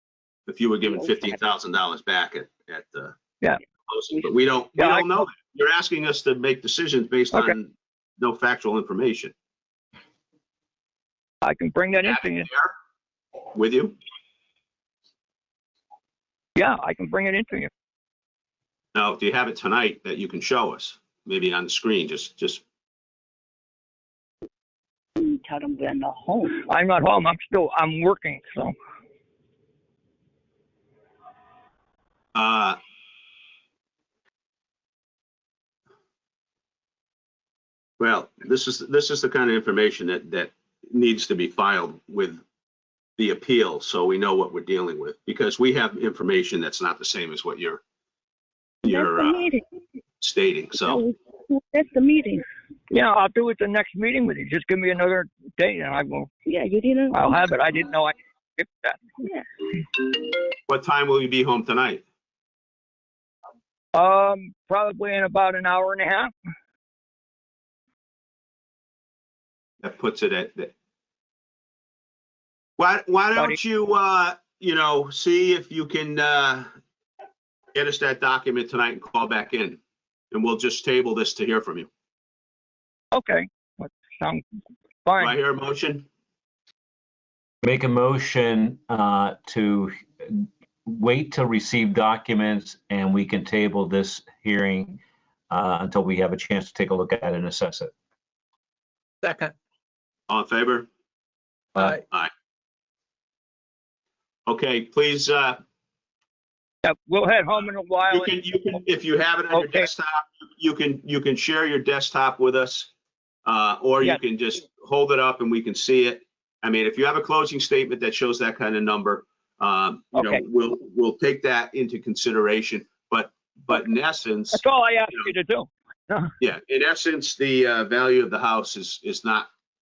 if you were given fifteen thousand dollars back at, at the. Yeah. closing, But we don't, we Yeah, I- don't know. that. You're asking us to make decisions based Okay. on no factual information. I can bring that Have into you you. there With you? Yeah, I can bring it into you. Now, if you have it tonight that you can show us, maybe on the screen, just, just, We tell them we're not home. I'm not home. I'm still, I'm working, so. uh, well, this is, this is the kind of information that, that needs to be filed with the appeal, so we know what we're dealing with, because we have information that's not the same as what you're, you're, That's the uh, meeting. stating, so, That's the meeting. Yeah, I'll do it the next meeting with you. Just give me another date and I will, Yeah, you didn't. I'll have it. I didn't know I skipped that. Yeah. what time will you be home tonight? Um, probably in about an hour and a half. that puts it at that. Why, why don't you, uh, you know, see if you can, uh, get us that document tonight and call back in? And we'll just table this to hear from you. Okay, that sounds Do I fine. hear a motion? Make a motion uh, to wait to receive documents and we can table this hearing uh, until we have a chance to take a look at it and assess it. Second. All in favor? Uh, Aye. Aye. Okay, please, uh, Yeah, We'll head home in a you while. can, and- you can, if you have it on your Okay. desktop, you can, you can share your desktop with us. Uh, or you Yeah. can just hold it up and we can see it. I mean, if you have a closing statement that shows that kind of number, um, you know, Okay. we'll, we'll take that into consideration. But, but in essence, That's all I asked you to do. yeah, in essence, the, uh, value of the house is, is not